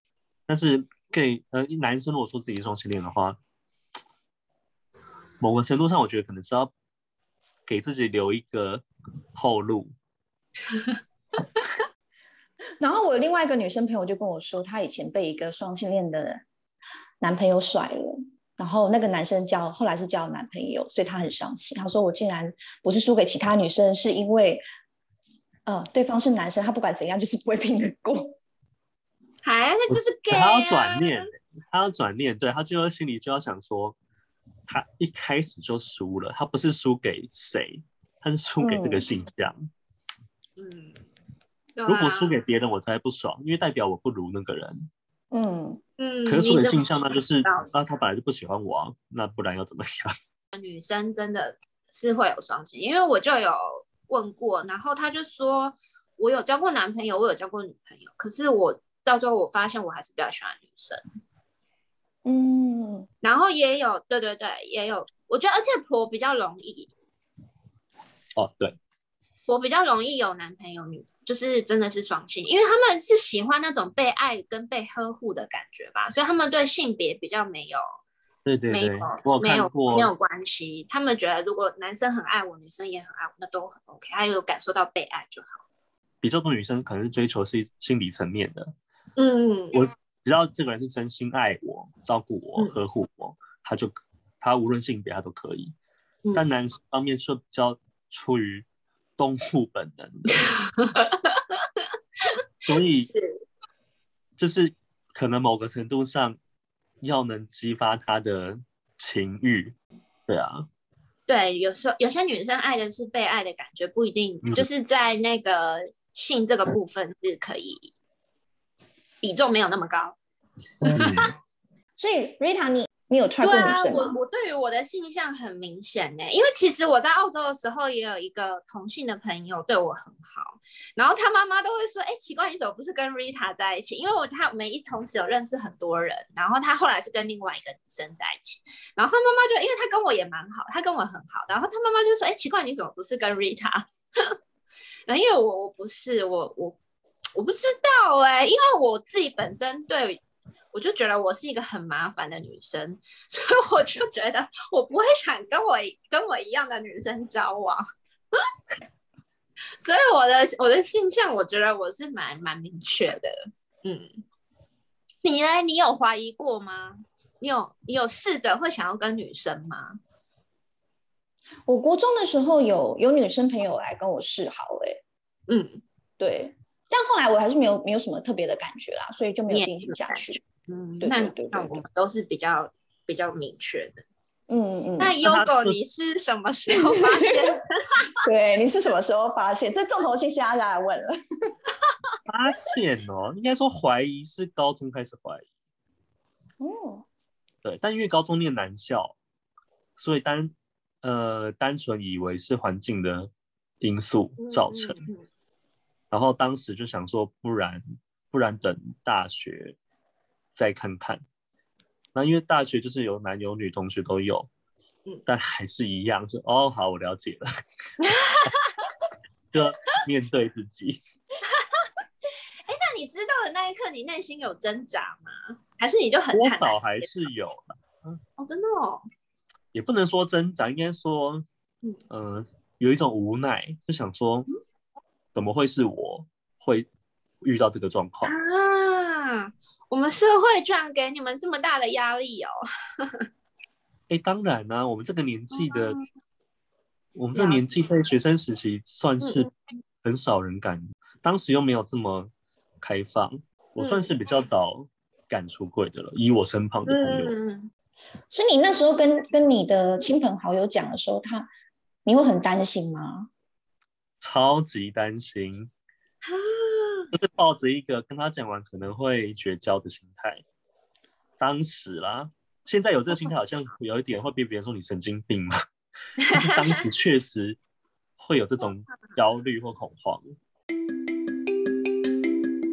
但是 gay 呃男生如果说自己是双性恋的话，某个程度上我觉得可能是要给自己留一个后路，然后我另外一个女生朋友就跟我说，她以前被一个双性恋的男朋友甩了，然后那个男生交后来是交了男朋友，所以她很伤心。她说我竟然不是输给其他女生，是因为呃对方是男生，他不管怎样就是不会拼得过。还那就是 gay，、啊、他要转念，他要转念，对他就要心里就要想说，他一开始就输了，他不是输给谁，他是输给这个嗯性向。嗯，对啊如果输给，别人，我才不爽，因为代表我不如那个人。嗯，嗯，可是输你给这么性向，那就是嗯道理那他本来就不喜欢我、啊，那不然要怎么样？女生真的是会有双性，因为我就有问过，然后他就说我有交过男朋友，我有交过女朋友，可是我到最后我发现我还是比较喜欢女生，嗯，然后也有，对对对，也有，我觉得而且婆比较容易，哦，对，我比较容易有男朋友女，就是真的是双性，因为他们是喜欢那种被爱跟被呵护的感觉吧，所以他们对性别比较没有对对没有对，我有没看有过没，有关系，他们觉得如果男生很爱我，女生也很爱我，那都很 OK，他有感受到被爱就好。比较多女生可能是追求是心理层面的，嗯，我只要这个人是真心爱我、照顾我、嗯呵护我，他就他无论性别他都可以。嗯但男生方面就比较出于动物本能的， 所以是就是可能某个程度上要能激发他的情欲，对啊，对，有时候有些女生爱的是被爱的感觉，不一定、嗯就是在那个性这个部分是可以比重没有那么高。所以 Rita，你你有 try 对过啊女，生我吗？我对于我的性向很明显呢、因为其实我在澳洲的时候也有一个同性的朋友对我很好，然后他妈妈都会说，哎、奇怪你怎么不是跟 Rita 在一起？因为我他我们一同时有认识很多人，然后他后来是跟另外一个女生在一起，然后他妈妈就因为他跟我也蛮好，他跟我很好，然后他妈妈就说，哎、奇怪你怎么不是跟 Rita？然后因为我我不是我我我不知道哎、因为我自己本身对。我就觉得我是一个很麻烦的女生，所以我就觉得我不会想跟我跟我一样的女生交往。 所以我的我的性向，我觉得我是蛮蛮明确的。嗯，你呢？你有怀疑过吗？你有你有试着会想要跟女生吗？我国中的时候有有女生朋友来跟我示好、欸，哎，嗯对，但后来我还是没有没有什么特别的感觉啦，所以就没你也有进行没有下感去。嗯，对那对对那对我们都是比较比较明确的。嗯嗯，那嗯，那他 Yogo，就是你是什么时候 发现？对，你是什么时候发现？这重头戏现在来问了。 发现哦，应该说怀疑是高中开始怀疑，哦，对，但因为高中念男校，所以单呃单纯以为是环境的因素造成，嗯嗯然后当时就想说，不然不然等大学再看看。那因为大学就是有男有女同学都有，嗯但还是一样，就哦好，我了解 了， 就面对自己。那你知道的那一刻，你内心有挣扎吗？还是你就很多坦少然？还是有，哦，真的哦，也不能说挣扎，应该说，嗯嗯、有一种无奈，就想说，怎么会是我会遇到这个状况？啊，我们社会居然给你们这么大的压力哦！哎，当然呢、我们这个年纪的，嗯我们这个年纪了在学生时期算是嗯很少人敢，当时又没有这么开放，我嗯算是比较早敢出柜的了。以我身旁的朋友，嗯，所以你那时候跟跟你的亲朋好友讲的时候，他你会很担心吗？超级担心，啊，就是抱着一个跟他讲完可能会绝交的心态。当时啦，现在有这个心态，好像有一点会被别人说你神经病嘛。 但是当时确实会有这种焦虑或恐慌。